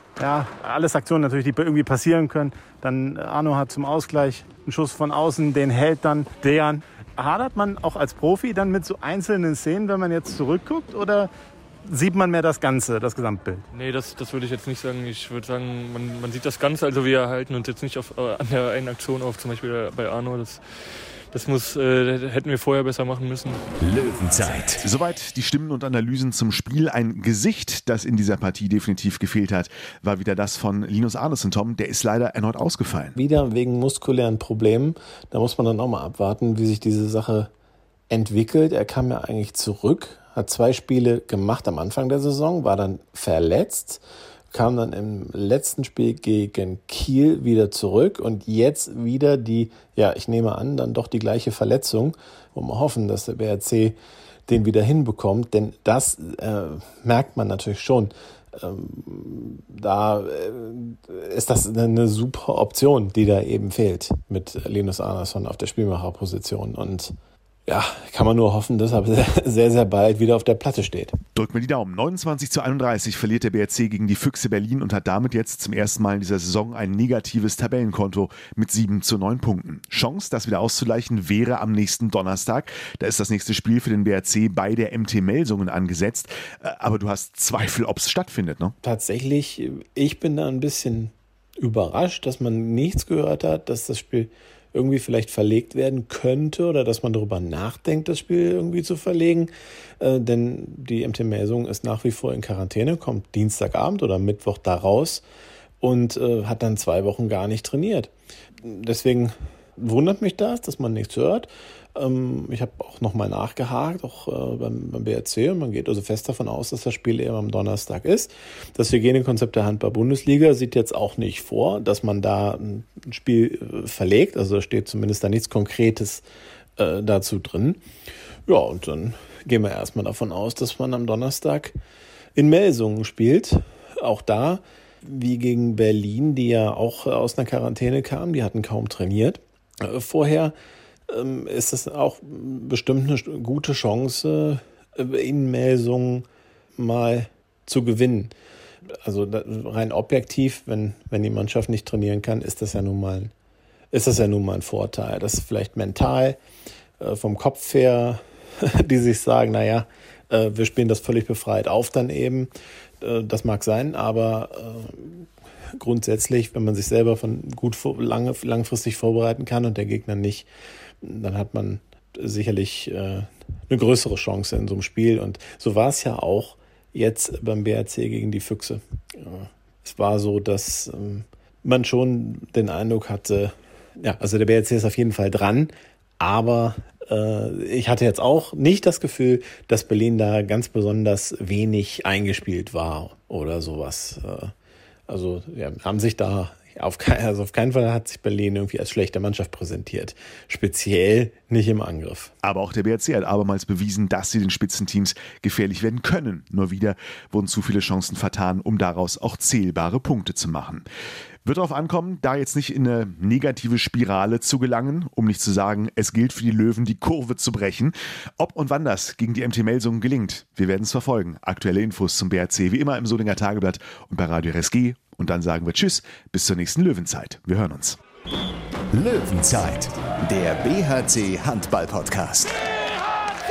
Ja, alles Aktionen natürlich, die irgendwie passieren können. Dann Arno hat zum Ausgleich einen Schuss von außen, den hält dann Dejan hadert man auch als Profi dann mit so einzelnen Szenen, wenn man jetzt zurückguckt? Oder sieht man mehr das Ganze, das Gesamtbild? Nee, das, das würde ich jetzt nicht sagen. Ich würde sagen, man, man sieht das Ganze. Also wir halten uns jetzt nicht auf, äh, an der einen Aktion auf, zum Beispiel bei Arno. Das, das muss, äh, hätten wir vorher besser machen müssen. Löwenzeit. Soweit die Stimmen und Analysen zum Spiel. Ein Gesicht, das in dieser Partie definitiv gefehlt hat, war wieder das von Linus Arnesen, Tom. Der ist leider erneut ausgefallen. Wieder wegen muskulären Problemen. Da muss man dann auch mal abwarten, wie sich diese Sache entwickelt. Er kam ja eigentlich zurück, hat zwei Spiele gemacht am Anfang der Saison, war dann verletzt kam dann im letzten Spiel gegen Kiel wieder zurück und jetzt wieder die, ja, ich nehme an, dann doch die gleiche Verletzung. Und wir hoffen, dass der BRC den wieder hinbekommt, denn das äh, merkt man natürlich schon. Ähm, da äh, ist das eine super Option, die da eben fehlt mit Linus Arnason auf der Spielmacherposition. Und ja, kann man nur hoffen, dass er sehr, sehr bald wieder auf der Platte steht. Drück mir die Daumen. 29 zu 31 verliert der BRC gegen die Füchse Berlin und hat damit jetzt zum ersten Mal in dieser Saison ein negatives Tabellenkonto mit 7 zu 9 Punkten. Chance, das wieder auszugleichen, wäre am nächsten Donnerstag. Da ist das nächste Spiel für den BRC bei der MT Melsungen angesetzt. Äh, aber du hast Zweifel, ob es stattfindet, ne? Tatsächlich, ich bin da ein bisschen überrascht, dass man nichts gehört hat, dass das Spiel irgendwie vielleicht verlegt werden könnte oder dass man darüber nachdenkt, das Spiel irgendwie zu verlegen. Äh, denn die MT Melsung ist nach wie vor in Quarantäne, kommt Dienstagabend oder Mittwoch da raus und äh, hat dann zwei Wochen gar nicht trainiert. Deswegen wundert mich das, dass man nichts hört. Ähm, ich habe auch nochmal nachgehakt, auch äh, beim, beim BRC. Man geht also fest davon aus, dass das Spiel eben am Donnerstag ist. Das Hygienekonzept der Handball-Bundesliga sieht jetzt auch nicht vor, dass man da ein Spiel äh, verlegt. Also da steht zumindest da nichts Konkretes äh, dazu drin. Ja, und dann gehen wir erstmal davon aus, dass man am Donnerstag in Melsungen spielt. Auch da, wie gegen Berlin, die ja auch aus einer Quarantäne kamen, die hatten kaum trainiert. Äh, vorher ist es auch bestimmt eine gute Chance, äh, in Melsungen mal zu gewinnen. Also rein objektiv, wenn, wenn die Mannschaft nicht trainieren kann, ist das ja nun mal, ist das ja nun mal ein Vorteil. Das ist vielleicht mental, äh, vom Kopf her, die sich sagen, naja, äh, wir spielen das völlig befreit auf dann eben. das mag sein, aber grundsätzlich, wenn man sich selber von gut lange, langfristig vorbereiten kann und der Gegner nicht, dann hat man sicherlich äh, eine größere Chance in so einem Spiel. Und so war es ja auch jetzt beim BRC gegen die Füchse. es war so, dass ähm, man schon den Eindruck hatte, ja, also der BRC ist auf jeden Fall dran, aber äh, ich hatte jetzt auch nicht das Gefühl, dass Berlin da ganz besonders wenig eingespielt war oder sowas. Äh, also ja, haben sich da auf, kein, also auf keinen Fall hat sich Berlin irgendwie als schlechte Mannschaft präsentiert. Speziell nicht im Angriff. Aber auch der BRC hat abermals bewiesen, dass sie den Spitzenteams gefährlich werden können. Nur wieder wurden zu viele Chancen vertan, um daraus auch zählbare Punkte zu machen. Wird darauf ankommen, da jetzt nicht in eine negative Spirale zu gelangen, um nicht zu sagen, es gilt für die Löwen, die Kurve zu brechen. Ob und wann das gegen die MT Melsungen gelingt, wir werden es verfolgen. Aktuelle Infos zum BRC wie immer im Solinger Tageblatt und bei Radio RSG. Und dann sagen wir Tschüss, bis zur nächsten Löwenzeit. Wir hören uns. Löwenzeit, der BHC Handball Podcast.